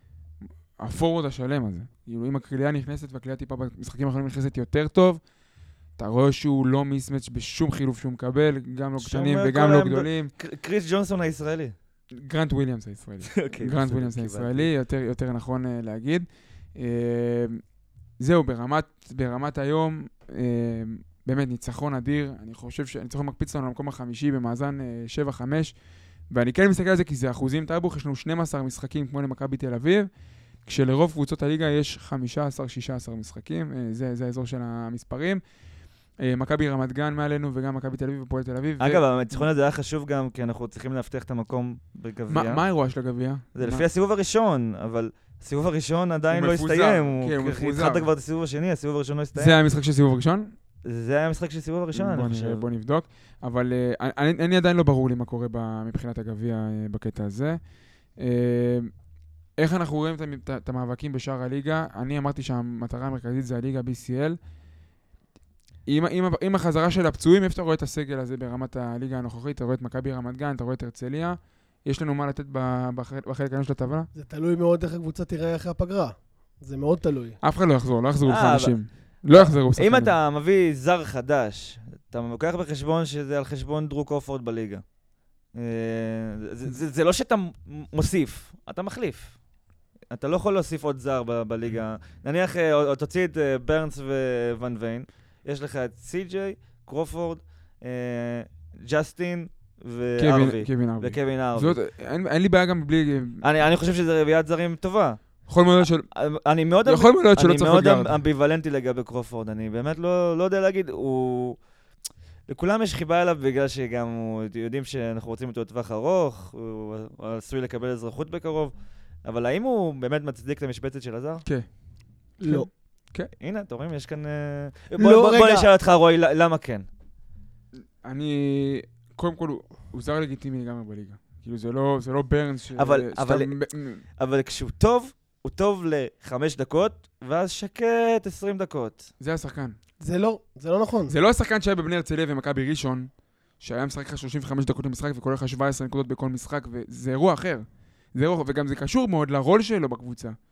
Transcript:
אה, הפורוד השלם הזה. כאילו, אם הקליעה נכנסת והקליעה טיפה במשחקים האחרונים נכנסת יותר טוב, אתה רואה שהוא לא מיסמץ' בשום חילוף שהוא מקבל, גם לא שום, קטנים אה, וגם כל לא העמדות. גדולים. קר- קריס ג'ונסון הישראלי. גרנט וויליאמס הישראלי. אוקיי, גרנט בסדר, וויליאמס קיבלתי. הישראלי, יותר, יותר נכון אה, להגיד. אה, זהו, ברמת, ברמת היום, אה, באמת ניצחון אדיר. אני חושב שהניצחון מקפיץ אותנו למקום החמישי במאזן אה, 7-5, ואני כן מסתכל על זה כי זה אחוזים טאבוך, יש לנו 12 משחקים כמו למכבי תל אביב, כשלרוב קבוצות הליגה יש 15-16 משחקים, אה, זה, זה האזור של המספרים. אה, מכבי רמת גן מעלינו וגם מכבי תל אביב ופועל תל אביב. אגב, הניצחון הזה היה חשוב גם, כי אנחנו צריכים לאבטח את המקום בגביע. מה מה האירוע של הגביע? מה- זה לפי הסיבוב הראשון, אבל הסיבוב הראשון עדיין הוא לא מפוזר. הסתיים. כן, הוא הוא- מפוזר. התחלת כבר את הסיבוב השני, הסיבוב הראשון לא זה הסתיים. היה המשחק של סיבוב ראשון? זה היה המשחק של סיבוב הראשון, בוא אני נראה, חושב. בוא נבדוק. אבל אה, אני- אני עדיין לא ברור לי מה קורה ב- מבחינת הגביע אה, בקטע הזה. אה, איך אנחנו רואים את המ- את ה- את המאבקים בשאר הליגה? אני אמרתי שהמטרה המרכזית זה הליגה BCL. עם, ה- עם, ה- עם החזרה של הפצועים, איפה אתה רואה את הסגל הזה ברמת הליגה הנוכחית? אתה רואה את מכבי רמת גן, אתה רואה את הרצליה. יש לנו מה לתת ב- בחלק בחלק העליון של הטבלה? זה תלוי מאוד איך הקבוצה תיראה אחרי הפגרה. זה מאוד תלוי. אף אחד לא יחזור, לא יחזרו אה, אבל- חמישים. לא יחזרו שחקנים. אם אתה מביא זר חדש, אתה לוקח בחשבון שזה על חשבון דרו קופורד בליגה. אה, זה- זה זה לא שאתה מ- מוסיף, אתה מחליף. אתה לא יכול להוסיף עוד זר ב- בליגה. נניח, אה, או- או תוציא את אה, ברנס וואן ויין, יש לך את סי.ג'יי, קרופורד, אה, ג'סטין קווין- וארווי. קווין ארווי. וקווין ארווי. זאת- אין אין לי בעיה גם בלי... אני אני חושב שזו רביעיית זרים טובה. אה, יכול מאוד להיות של... אני מאוד... יכול מאוד אמ- להיות שלא צריך להיות אני מאוד גארד. אמב- אמביוולנטי לגבי קרופורד, אני באמת לא, לא יודע להגיד, הוא... לכולם יש חיבה אליו בגלל שגם הוא, יודעים שאנחנו רוצים אותו לטווח ארוך, הוא, הוא עשוי לקבל אזרחות בקרוב, אבל האם הוא באמת מצדיק את המשבצת של הזר? לא. הנה, אתם רואים, יש כאן... אה, לא, בוא, בוא, בוא רגע. נשאל אותך, רועי, ל- למה כן? אני... קודם כל, הוא- הוא זר לגיטימי לגמרי בליגה. כאילו, זה לא, זה לא ברנס ש... אבל- שאתה אבל- מ- אבל כשהוא טוב, הוא טוב לחמש דקות, ואז שקט 20 דקות. זה השחקן. זה לא, זה לא נכון. זה לא השחקן שהיה בבני הרצליה ומכבי ראשון, שהיה משחק לך 35 דקות למשחק וכולל לך 17 נקודות בכל משחק, וזה אירוע אחר. זה אירוע, וגם זה קשור מאוד לרול שלו בקבוצה.